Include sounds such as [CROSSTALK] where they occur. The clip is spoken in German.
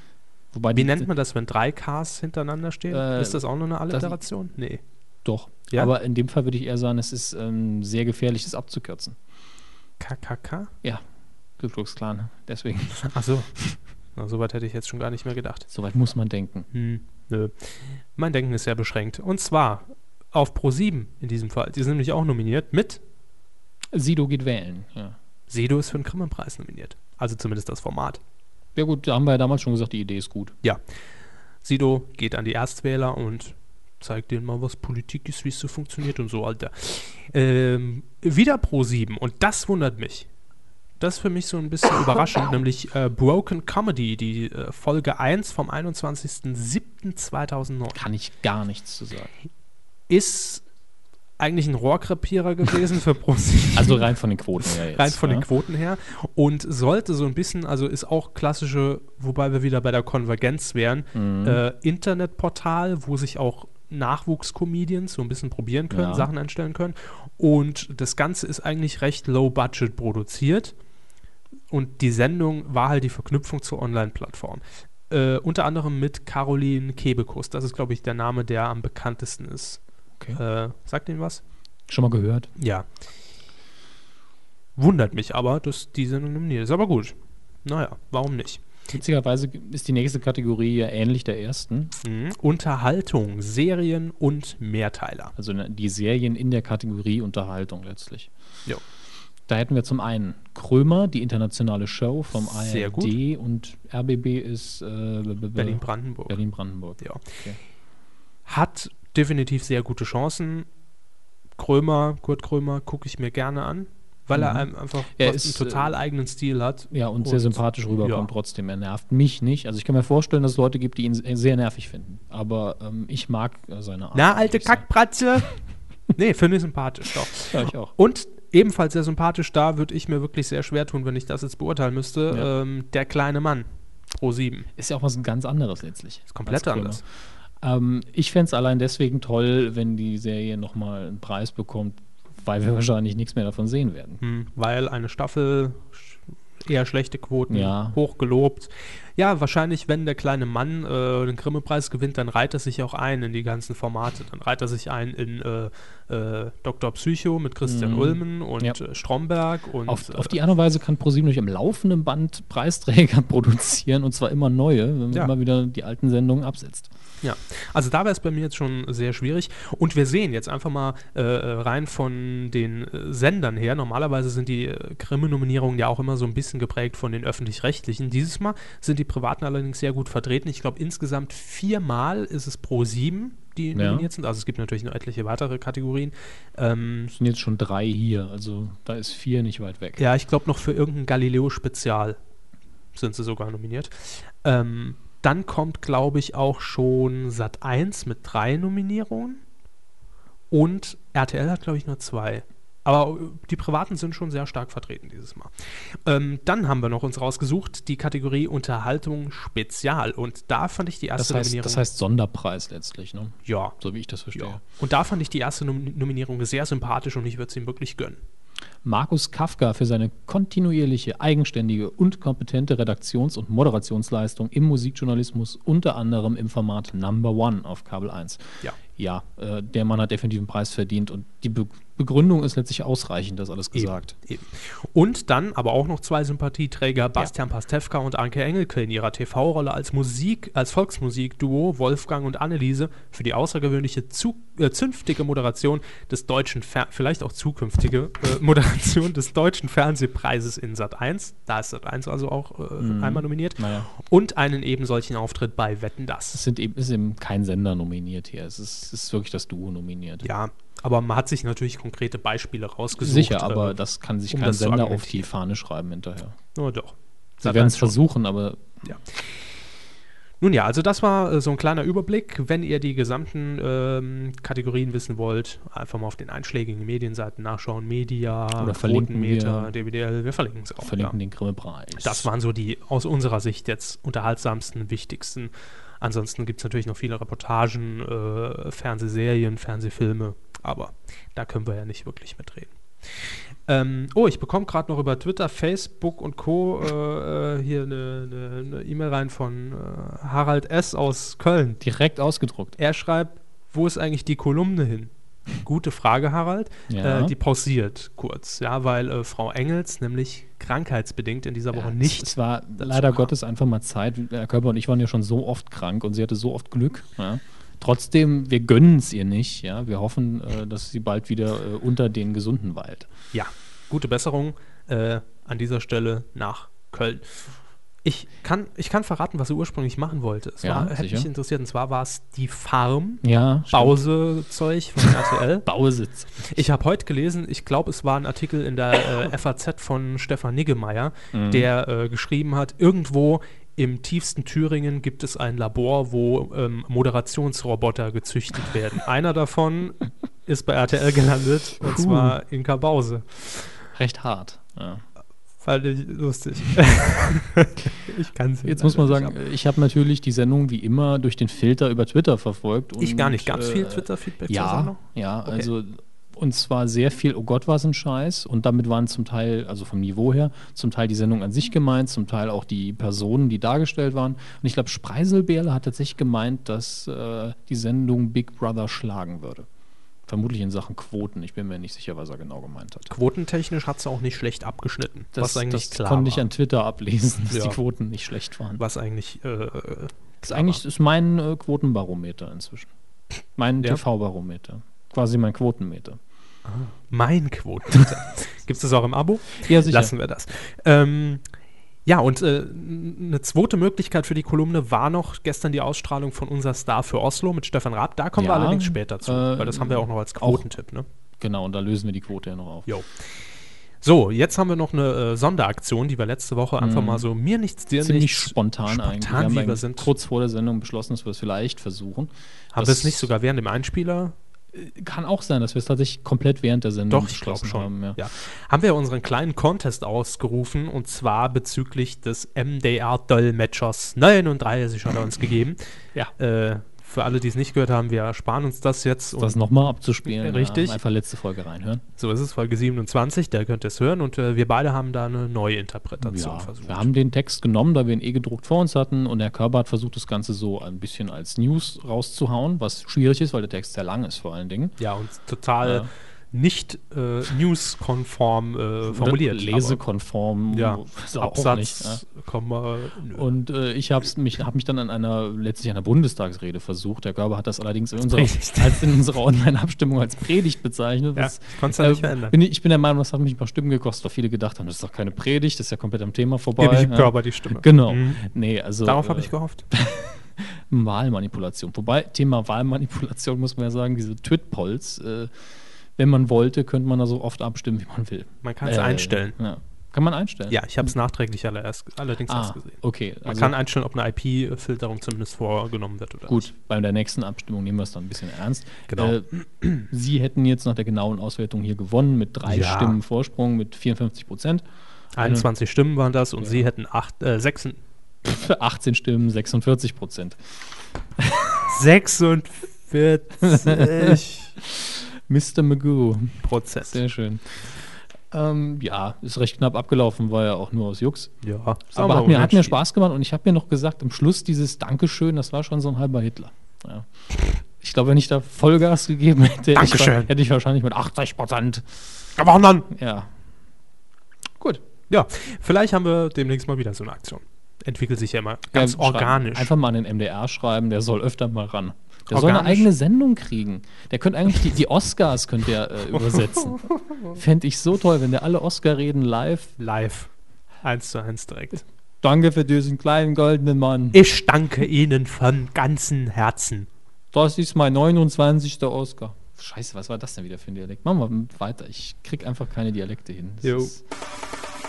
Wobei Wie nennt man das, wenn drei Ks hintereinander stehen? Äh, ist das auch nur eine Alliteration? Nee. Doch. Ja? Aber in dem Fall würde ich eher sagen, es ist ähm, sehr gefährlich, das abzukürzen. KKK? [LAUGHS] Ja, Ku Klux Klan, deswegen. Achso. Na, soweit hätte ich jetzt schon gar nicht mehr gedacht. Soweit muss man denken. Hm, nö. Mein Denken ist sehr beschränkt. Und zwar auf Pro7 in diesem Fall. Die sind nämlich auch nominiert mit Sido geht wählen. Ja. Sedo ist für den Grimme-Preis nominiert. Also zumindest das Format. ja, gut, da haben wir ja damals schon gesagt, die Idee ist gut. Sido geht an die Erstwähler und zeigt denen mal, was Politik ist, wie es so funktioniert und so, Alter. Ähm, wieder Pro7 und das wundert mich. Das ist für mich so ein bisschen überraschend, nämlich äh, Broken Comedy, die äh, Folge 1 vom 21.07.2009. Kann ich gar nichts zu sagen. Ist eigentlich ein Rohrkrepierer gewesen für Pro7. Also rein von den Quoten [LAUGHS] her jetzt. rein von ja? den Quoten her und sollte so ein bisschen, also ist auch klassische, wobei wir wieder bei der Konvergenz wären, Mhm. äh, Internetportal, wo sich auch Nachwuchscomedians so ein bisschen probieren können, Ja. Sachen einstellen können. Und das Ganze ist eigentlich recht low budget produziert. Und die Sendung war halt die Verknüpfung zur Online-Plattform. Äh, unter anderem mit Caroline Kebekus. Das ist, glaube ich, der Name, der am bekanntesten ist. Äh, sagt Ihnen was? Schon mal gehört. Ja. Wundert mich aber, dass die Sendung nominiert ist. Aber gut. Naja, warum nicht? Witzigerweise ist die nächste Kategorie ja ähnlich der ersten. Mhm. Unterhaltung, Serien und Mehrteiler. Also ne, die Serien in der Kategorie Unterhaltung letztlich. Jo. Da hätten wir zum einen Krömer, die internationale Show vom ARD Sehr gut. und RBB ist äh, Berlin-Brandenburg. Berlin-Brandenburg. Ja. Okay. Hat definitiv sehr gute Chancen. Krömer, Kurt Krömer, gucke ich mir gerne an, weil er einem einfach Mhm. Er was- ist, äh, einen total eigenen Stil hat. Ja, und, sehr Und- sympathisch rüberkommt ja. trotzdem. Er nervt mich nicht. Also ich kann mir vorstellen, dass es Leute gibt, die ihn se- sehr nervig finden. Aber ähm, ich mag äh, seine Art. Na, alte muss ich sagen. [LAUGHS] Kackbratze! nee, finde ich sympathisch, doch. Ja, ich auch. Und ebenfalls sehr sympathisch, da würde ich mir wirklich sehr schwer tun, wenn ich das jetzt beurteilen müsste. Ja. Ähm, der kleine Mann. Pro 7. Ist ja auch was ganz anderes letztlich. Ist komplett als Krömer. anders. Ähm, ich fände es allein deswegen toll, wenn die Serie nochmal einen Preis bekommt, weil wir wahrscheinlich nichts mehr davon sehen werden. Hm, weil eine Staffel sch eher schlechte Quoten, Ja. hochgelobt. Ja, wahrscheinlich, wenn der kleine Mann äh, den Grimme-Preis gewinnt, dann reiht er sich auch ein in die ganzen Formate. Dann reiht er sich ein in äh, äh, Dr. Psycho mit Christian Ulmen und Mhm. Ja. äh, Stromberg und Auf, äh, auf die Art und Weise kann ProSieben durch im laufenden Band Preisträger [LAUGHS] produzieren und zwar immer neue, wenn man Ja. immer wieder die alten Sendungen absetzt. Ja, also da wäre es bei mir jetzt schon sehr schwierig. Und wir sehen jetzt einfach mal äh, rein von den äh, Sendern her. Normalerweise sind die äh, Grimme-Nominierungen ja auch immer so ein bisschen geprägt von den öffentlich-rechtlichen. Dieses Mal sind die Privaten allerdings sehr gut vertreten. Ich glaube, insgesamt viermal ist es pro sieben, die Ja. nominiert sind. Also es gibt natürlich noch etliche weitere Kategorien. Ähm, Es sind jetzt schon drei hier, also da ist vier nicht weit weg. ja, ich glaube noch für irgendein Galileo-Spezial sind sie sogar nominiert. Ähm, dann kommt, glaube ich, auch schon Sat 1 mit drei Nominierungen. Und RTL hat, glaube ich, nur zwei. Aber äh, die Privaten sind schon sehr stark vertreten dieses Mal. Ähm, dann haben wir noch uns rausgesucht die Kategorie Unterhaltung Spezial. Und da fand ich die erste Das heißt, Nominierung. das heißt Sonderpreis letztlich, ne? ja, so wie ich das verstehe. ja. Und da fand ich die erste Nom Nominierung sehr sympathisch und ich würde es ihm wirklich gönnen. Markus Kafka für seine kontinuierliche, eigenständige und kompetente Redaktions- und Moderationsleistung im Musikjournalismus, unter anderem im Format Number One auf Kabel 1. Ja. Ja, äh, der Mann hat definitiv einen Preis verdient und die Be Begründung ist letztlich ausreichend, das alles gesagt. Eben. Und dann aber auch noch zwei Sympathieträger, Bastian Pastewka und Anke Engelke in ihrer TV-Rolle als Musik, als Volksmusikduo Wolfgang und Anneliese für die außergewöhnliche zu, äh, zünftige Moderation des deutschen, Fer vielleicht auch zukünftige äh, [LAUGHS] Moderation des deutschen Fernsehpreises in Sat 1. Da ist Sat 1 also auch äh, Mhm. einmal nominiert. Naja. Und einen eben solchen Auftritt bei Wetten das. Es sind eben, ist eben kein Sender nominiert hier. Es ist, es ist wirklich das Duo nominiert. Ja, aber man hat sich natürlich konkrete Beispiele rausgesucht. Sicher, aber äh, das kann sich um kein das zu Sender auf die argumentieren. Fahne schreiben hinterher. na doch. Sie Sat.1 werden es versuchen, aber Nun ja, also das war äh, so ein kleiner Überblick. Wenn ihr die gesamten ähm, Kategorien wissen wollt, einfach mal auf den einschlägigen Medienseiten nachschauen. Media, Oder verlinken Quotenmeter, wir- DWDL, wir verlinken es auch. verlinken ja. den Grimme-Preis. Das waren so die aus unserer Sicht jetzt unterhaltsamsten, wichtigsten. Ansonsten gibt es natürlich noch viele Reportagen, äh, Fernsehserien, Fernsehfilme, aber da können wir ja nicht wirklich mitreden. Ähm, oh, ich bekomme gerade noch über Twitter, Facebook und Co. Äh, äh, hier eine ne, ne, E-Mail rein von äh, Harald S. aus Köln. direkt ausgedruckt. Er schreibt, wo ist eigentlich die Kolumne hin? Gute Frage, Harald. Ja. Äh, die pausiert kurz, ja, weil äh, Frau Engels nämlich krankheitsbedingt in dieser Woche nicht. Es war leider Gottes einfach mal Zeit. Herr Körper und ich waren ja schon so oft krank und sie hatte so oft Glück. Ja. Trotzdem, wir gönnen es ihr nicht. Ja. Wir hoffen, äh, dass sie bald wieder äh, unter den Gesunden weilt. Ja, gute Besserung äh, an dieser Stelle nach Köln. Ich kann, ich kann verraten, was er ursprünglich machen wollte. Es Ja, war, hätte sicher. mich interessiert, und zwar war es die Farm, Ja, Bause-Zeug [LAUGHS] von RTL. Bausitz. Ich habe heute gelesen, ich glaube, es war ein Artikel in der äh, FAZ von Stefan Niggemeier, Mhm. der äh, geschrieben hat, irgendwo im tiefsten Thüringen gibt es ein Labor, wo ähm, Moderationsroboter gezüchtet werden. [LAUGHS] Einer davon ist bei RTL gelandet, und zwar in Kabause. Recht hart. Ja. Fand ich [LAUGHS] lustig. ich kann es Jetzt muss man sagen, äh, ich habe natürlich die Sendung wie immer durch den Filter über Twitter verfolgt. Und, ich gar nicht. Gab es viel äh, Twitter-Feedback zur Ja, Sendung? ja, Okay. also und zwar sehr viel, oh Gott, was ein Scheiß. Und damit waren zum Teil, also vom Niveau her, zum Teil die Sendung an sich gemeint, zum Teil auch die Personen, die dargestellt waren. Und ich glaube, Spreiselbeerle hat tatsächlich gemeint, dass äh, die Sendung Big Brother schlagen würde. Vermutlich in Sachen Quoten. Ich bin mir nicht sicher, was er genau gemeint hat. Quotentechnisch hat es auch nicht schlecht abgeschnitten. was eigentlich das klar konnte ich war. an Twitter ablesen, dass Ja. die Quoten nicht schlecht waren. was eigentlich äh, Das ist eigentlich ist mein äh, Quotenbarometer inzwischen. Mein Ja. TV-Barometer. Quasi mein Quotenmeter. mein Quoten. Gibt es das auch im Abo? Ja, sicher. Lassen wir das. Ähm, ja, und äh, n- eine zweite Möglichkeit für die Kolumne war noch gestern die Ausstrahlung von unser Star für Oslo mit Stefan Raab. Da kommen Ja, wir allerdings später zu, äh, weil das haben wir auch noch als Quotentipp. Ne? Genau, und da lösen wir die Quote ja noch auf. Jo. So, jetzt haben wir noch eine äh, Sonderaktion, die wir letzte Woche einfach mal so mir nichts, dir Mhm. Ziemlich nichts, spontan, eigentlich. spontan haben wie wir eigentlich sind. kurz vor der Sendung beschlossen, dass wir es vielleicht versuchen. Haben wir Das es nicht sogar während dem Einspieler? Kann auch sein, dass wir es tatsächlich komplett während der Sendung Doch, ich glaube beschlossen schon. haben. ja. Ja. Haben wir unseren kleinen Contest ausgerufen und zwar bezüglich des MDR-Dolmetschers 39 hat er uns gegeben. Ja. Äh, für alle, die es nicht gehört haben, wir ersparen uns das jetzt. Und Das nochmal abzuspielen. Richtig. Ja, einfach letzte Folge reinhören. so ist es, Folge 27, da könnt ihr es hören. Und äh, wir beide haben da eine neue Interpretation Ja, versucht. wir haben den Text genommen, da wir ihn eh gedruckt vor uns hatten und Herr Körber hat versucht, das Ganze so ein bisschen als News rauszuhauen, was schwierig ist, weil der Text sehr lang ist vor allen Dingen. ja, und total Ja. nicht äh, newskonform äh, formuliert. aber- Lesekonform. ja, weiß Oh, auch Absatz, nicht, ja. Komma, nö. Und äh, ich habe mich, hab mich dann an einer, letztlich einer Bundestagsrede versucht. Der Körper hat das allerdings in unserer, Predigt. als in unserer Online-Abstimmung als Predigt bezeichnet. Ja, was, ich konnte es ja nicht verändern. Bin ich, ich bin der Meinung, das hat mich ein paar Stimmen gekostet, weil viele gedacht haben, das ist doch keine Predigt, das ist ja komplett am Thema vorbei. Gebe ich dem ja. Körper die Stimme. Genau. Mhm. Nee, also Darauf habe äh, ich gehofft. Wahlmanipulation. Wobei, Thema Wahlmanipulation muss man ja sagen, diese Twit-Polls, äh, wenn man wollte, könnte man da so oft abstimmen, wie man will. Äh, Man kann es einstellen. Ja. Kann man einstellen? Ja, ich habe es nachträglich alle erst, allerdings Ah, erst gesehen. okay. Man also- kann einstellen, ob eine IP-Filterung zumindest vorgenommen wird oder Gut, bei der nächsten Abstimmung nehmen wir es dann ein bisschen ernst. Genau. Äh, Sie hätten jetzt nach der genauen Auswertung hier gewonnen mit drei Ja. Stimmen Vorsprung mit 54 Prozent. nicht. 21 Stimmen waren das und sie hätten acht, äh, sechs- 18 Stimmen 46 Prozent. [LAUGHS] 46 Mr. Magoo, [LAUGHS] Prozent. sehr schön. Ähm, ja, ist recht knapp abgelaufen, war ja auch nur aus Jux. Ja, Aber hat mir, hat mir Spaß gemacht und ich habe mir noch gesagt, am Schluss dieses Dankeschön, das war schon so ein halber Hitler. Ja. Ich glaube, wenn ich da Vollgas gegeben hätte, hätte ich, Dankeschön. hätte ich wahrscheinlich mit 80 Prozent. gewonnen. Ja. Gut. Ja, vielleicht haben wir demnächst mal wieder so eine Aktion. Entwickelt sich ja immer ganz Ja, organisch. Schreiben. Einfach mal an den MDR schreiben, der soll öfter mal ran. Der soll eine Organisch? eigene Sendung kriegen. Der könnte eigentlich die, die Oscars könnte er äh, [LAUGHS] übersetzen. Fände ich so toll, wenn der alle Oscar-Reden live. live. Eins zu eins direkt. Danke für diesen kleinen goldenen Mann. Ich danke Ihnen von ganzem Herzen. Das ist mein 29. Oscar. Scheiße, was war das denn wieder für ein Dialekt? Machen wir weiter. Ich krieg einfach keine Dialekte hin. Das Jo. ist-